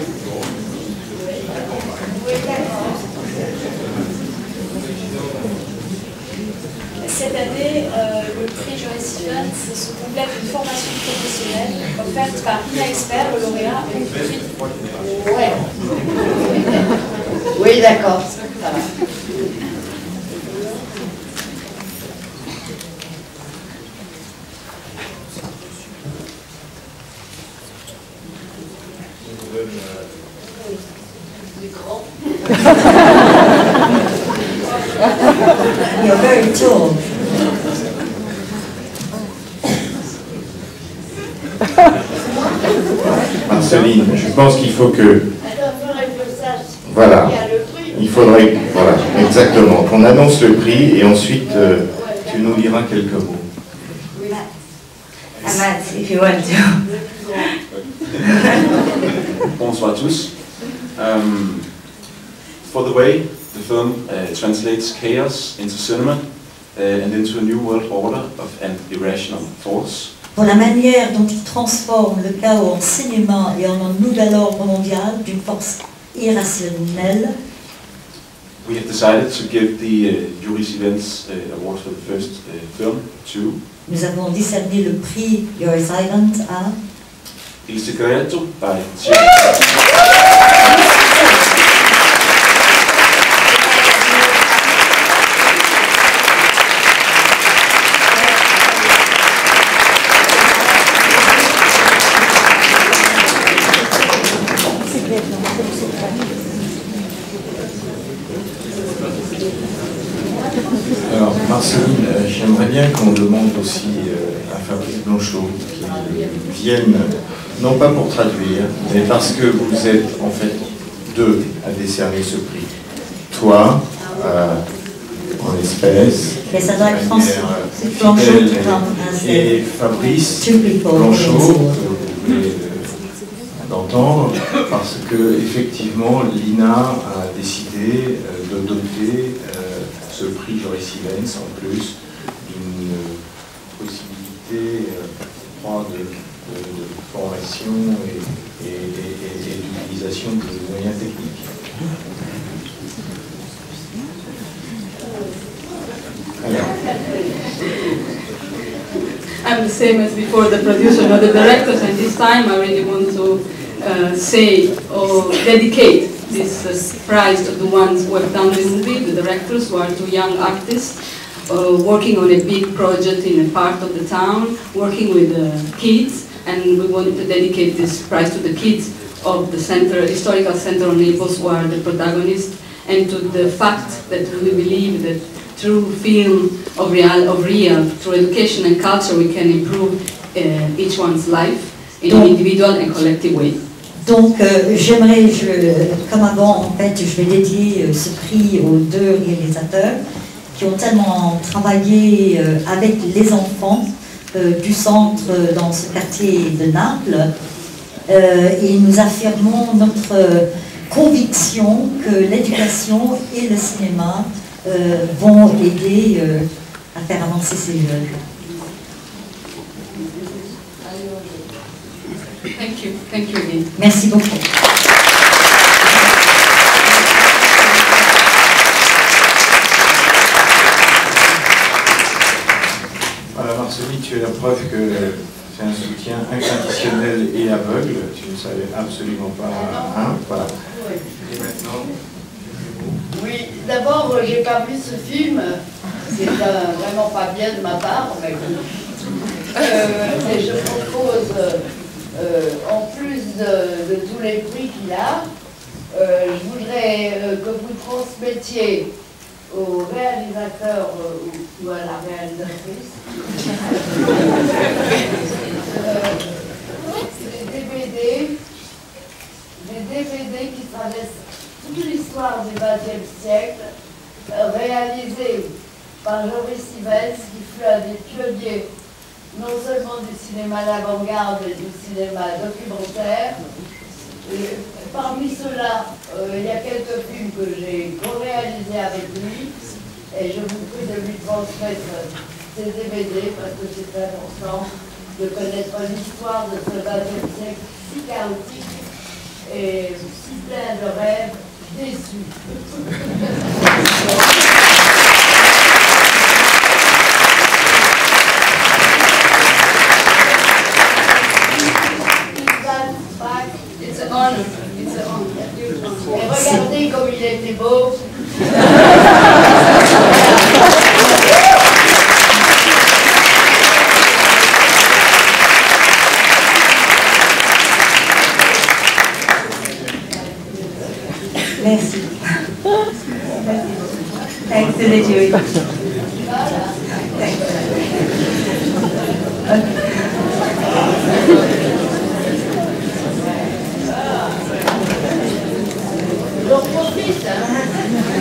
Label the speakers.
Speaker 1: Se complète d'une formation professionnelle offerte par Ina Expert, le lauréat.
Speaker 2: Ouais. Oui, d'accord. Ça va.
Speaker 3: You're very tall.
Speaker 4: Marceline, je pense qu'il faut que. Voilà.
Speaker 2: Il y a le prix.
Speaker 4: il faudrait, voilà, exactement, qu'on annonce le prix et ensuite euh, tu nous liras quelques mots.
Speaker 5: Ahmad, if you want to.
Speaker 6: Bonsoir à tous. Um, for the way the film uh, translates chaos into cinema uh, and into a new world order of an irrational force,
Speaker 3: Pour la manière dont il transforme le chaos en cinéma et en un nouvel ordre mondial d'une force irrationnelle,
Speaker 6: we have decided to give the uh, Juris Events uh, Award for the first uh, film to
Speaker 3: nous avons décerné le prix Your Silent à
Speaker 6: Il Segreto by
Speaker 4: Alors Marceline, euh, j'aimerais bien qu'on demande aussi euh, à Fabrice Blanchot qu'il vienne, non pas pour traduire, mais parce que vous êtes en fait deux à décerner ce prix. Toi, euh, en
Speaker 3: come and
Speaker 4: et Fabrice Blanchot, que vous de- d'entendre, parce que effectivement l'INA a décidé euh, de doter euh, ce prix Joris Stevens en plus d'une possibilité, euh, je crois, de, de- de formation et, et- et- et- d'utilisation de moyens techniques.
Speaker 7: I'm the same as before, the producer, not the directors, and this time I really want to uh, say or dedicate this uh, prize to the ones who have done the movie, the directors, who are two young artists, uh, working on a big project in a part of the town, working with uh, kids, and we wanted to dedicate this prize to the kids of the center, historical center of Naples, who are the protagonists, and to the fact that we believe that through film of real, of real, through education and culture, we can improve uh, each one's life in an individual and collective way.
Speaker 3: Donc euh, j'aimerais, comme avant, en fait, je vais dédier euh, ce prix aux deux réalisateurs qui ont tellement travaillé euh, avec les enfants du centre dans ce quartier de Naples. Et nous affirmons notre conviction que l'éducation et le cinéma vont aider à faire avancer ces jeunes.
Speaker 7: Thank you. Thank you again.
Speaker 3: Merci beaucoup.
Speaker 4: Voilà, Marceline, tu es la preuve que c'est un soutien inconditionnel et aveugle. Tu ne savais absolument pas. Hein, voilà. Et maintenant,
Speaker 2: Oui, d'abord, euh, j'ai pas vu ce film. C'est vraiment pas bien de ma part. Mais bon. Euh, et je propose, euh, en plus de, tous les prix qu'il a, euh, je voudrais euh, que vous transmettiez au réalisateur euh, ou, à la réalisatrice euh, des DVD, des DVD qui traversent toute l'histoire du XXe siècle, euh, réalisés par Joris Stevens, qui fut un des pionniers non seulement du cinéma d'avant-garde, mais du cinéma documentaire. parmi ceux-là, euh, il y a quelques films que j'ai co-réalisés avec lui, et je vous prie de lui transmettre ces DVD parce que c'est important de connaître l'histoire de ce 20e siècle si chaotique et si plein de rêves déçus.
Speaker 7: It's an honor. It's an honor.
Speaker 2: Et regardez comme il était beau.
Speaker 5: Merci. Thanks to the jury.
Speaker 2: Voilà.
Speaker 5: Thanks. Okay.